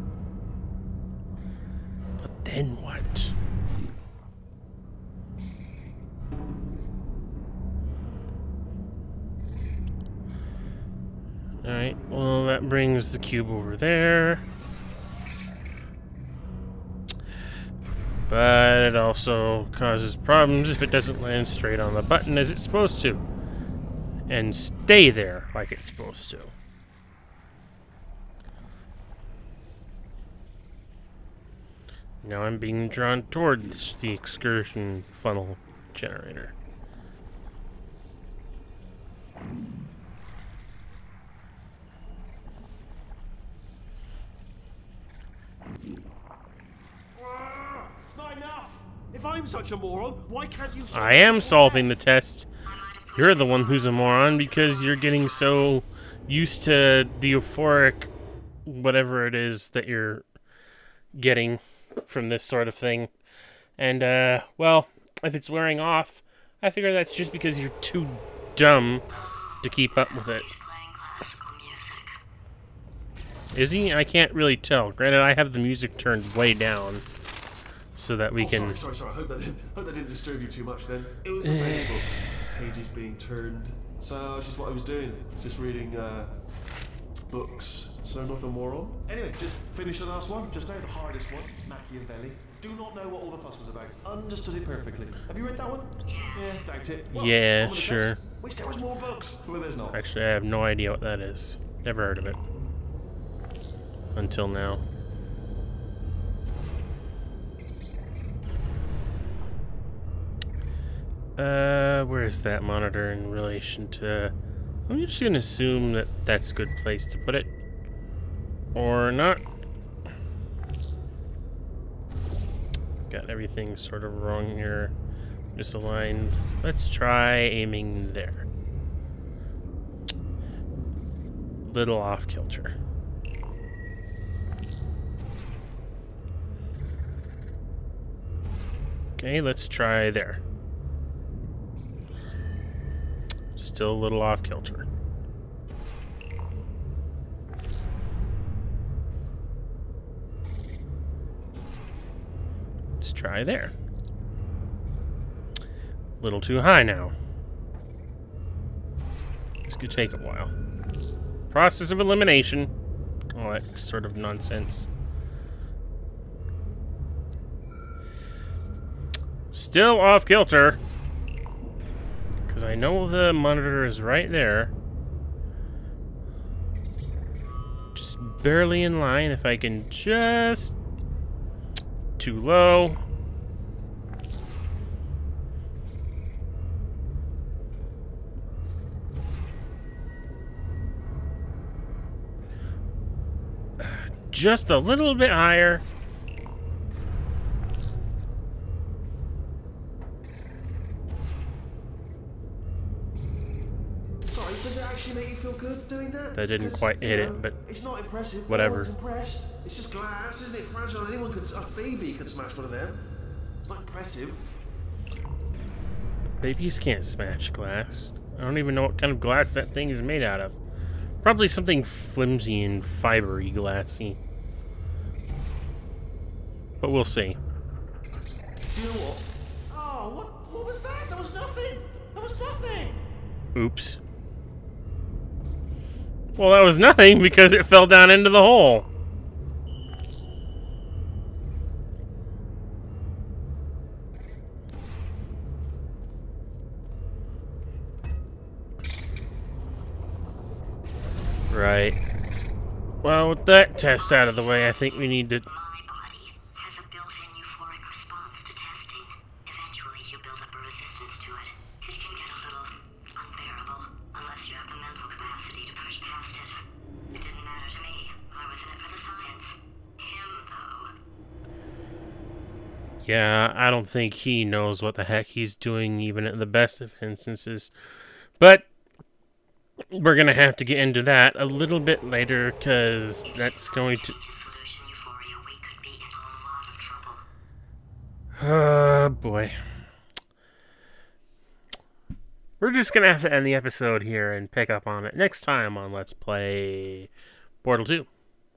But then what? Alright, well that brings the cube over there. But it also causes problems if it doesn't land straight on the button as it's supposed to and stay there like it's supposed to. Now I'm being drawn towards the excursion funnel generator. Ah, It's not enough. If I'm such a moron, why can't you? I am solving the test. You're the one who's a moron because you're getting so used to the euphoric whatever it is that you're getting from this sort of thing. And uh well, if it's wearing off, I figure that's just because you're too dumb to keep up with it. He's playing classical music. Is he? I can't really tell. Granted, I have the music turned way down so that we Oh, can sorry, sorry, sorry. I hope that, didn't, hope that didn't disturb you too much then. It was the same book. Pages being turned. So it's just what I was doing. Just reading uh, books. So not a moron. Anyway, just finish the last one. Just now the hardest one. Machiavelli. Do not know what all the fuss was about. Understood it perfectly. Have you read that one? Yeah, doubt it. Well, Yeah, on with the sure. test. Wish there was more books. Well, there's not. Actually, I have no idea what that is. Never heard of it. Until now. Uh, where is that monitor in relation to... I'm just gonna assume that that's a good place to put it. Or not. Got everything sort of wrong here. Misaligned. Let's try aiming there. little off kilter. Okay, let's try there. Still a little off kilter. Let's try there. A little too high now. This could take a while. Process of elimination. All that sort of nonsense. Still off kilter. Because I know the monitor is right there. Just barely in line if I can just... Too low. Just a little bit higher. Sorry, does it actually make you feel good doing that? That didn't quite hit it, know, but it's not impressive. whatever. No impressed. It's just glass, isn't it? Fragile. Anyone could, a baby could smash one of them. It's not impressive. Babies can't smash glass. I don't even know what kind of glass that thing is made out of. Probably something flimsy and fibery glassy. But we'll see. You know what? Oh, what? What was that? There was nothing. There was nothing. Oops. Well, that was nothing because it fell down into the hole. Right. Well, with that test out of the way, I think we need to... Eventually, you build up a resistance to it. It can get a little unbearable unless you have the mental push past it. It didn't matter to me. I was in it for the science. Him, though. Yeah, I don't think he knows what the heck he's doing, even at the best of instances. But we're going to have to get into that a little bit later, because that's going to. His solution, Euphoria, we could be in a lot of trouble. Oh, boy. We're just going to have to end the episode here and pick up on it next time on Let's Play Portal 2.